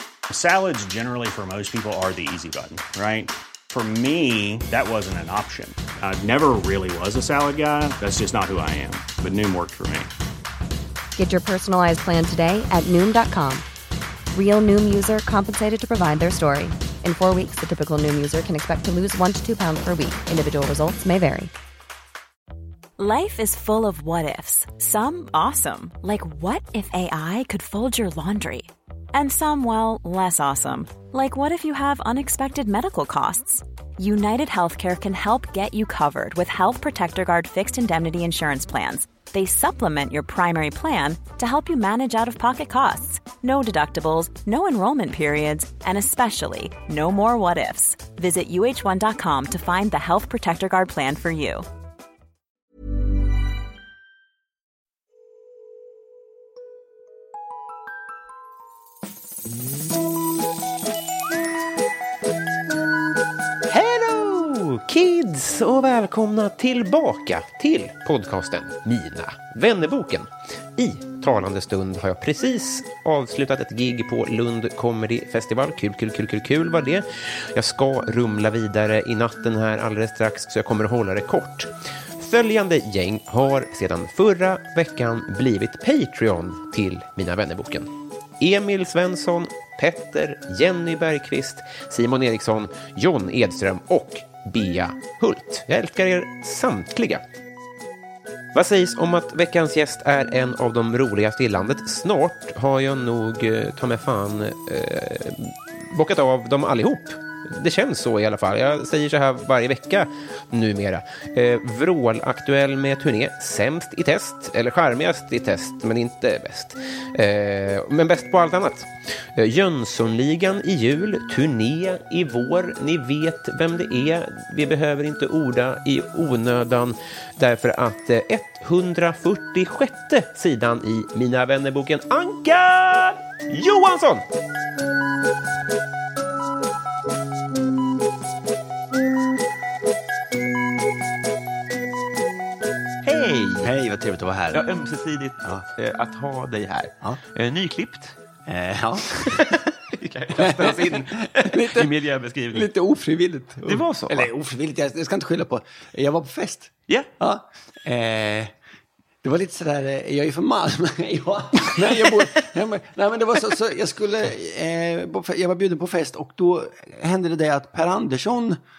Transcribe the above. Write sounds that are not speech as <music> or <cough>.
Salads, generally, for most people, are the easy button, right? For me, that wasn't an option. I never really was a salad guy. That's just not who I am. But Noom worked for me. Get your personalized plan today at Noom.com. Real Noom user compensated to provide their story. In four weeks, the typical Noom user can expect to lose one to two pounds per week. Individual results may vary. Life is full of what ifs. Some awesome, like what if AI could fold your laundry? And some, well, less awesome, like what if you have unexpected medical costs? United Healthcare can help get you covered with Health Protector Guard fixed indemnity insurance plans. They supplement your primary plan to help you manage out of pocket costs. No deductibles, no enrollment periods, and especially no more what ifs. Visit uh1.com to find the Health Protector Guard plan for you. Hello kids och välkomna tillbaka till podcasten Mina vännerboken. I talande stund har jag precis avslutat ett gig på Lund Comedy Festival. Kul, kul, kul, kul, kul var det. Jag ska rumla vidare i natten här alldeles strax så jag kommer att hålla det kort. Följande gäng har sedan förra veckan blivit Patreon till Mina vännerboken. Emil Svensson, Petter, Jenny Bergqvist, Simon Eriksson, John Edström och Bea Hult. Jag älskar er samtliga. Vad sägs om att veckans gäst är en av de roligaste i landet? Snart har jag nog, eh, ta mig fan, eh, bockat av dem allihop. Det känns så i alla fall. Jag säger så här varje vecka numera. Eh, vrålaktuell med turné, sämst i test, eller charmigast i test, men inte bäst. Eh, men bäst på allt annat. Eh, Jönssonligan i jul, turné i vår. Ni vet vem det är. Vi behöver inte orda i onödan därför att eh, 146 sidan i Mina vännerboken Anka Johansson! Hej! Hej, vad trevligt att vara här. Ja, ömsesidigt eh, att ha dig här. Ja. Eh, nyklippt. Eh, ja. Vi kan kasta oss in i miljöbeskrivning. Lite ofrivilligt. Det var så, va? Eller ofrivilligt, jag, jag ska inte skylla på. Jag var på fest. Ja. Ja. Eh, det var lite sådär, eh, jag är från Malmö. <laughs> ja. Nej, jag bor... Nej, men- Nej, men det var så, så jag skulle... Eh, på fe- jag var bjuden på fest och då hände det det att Per Andersson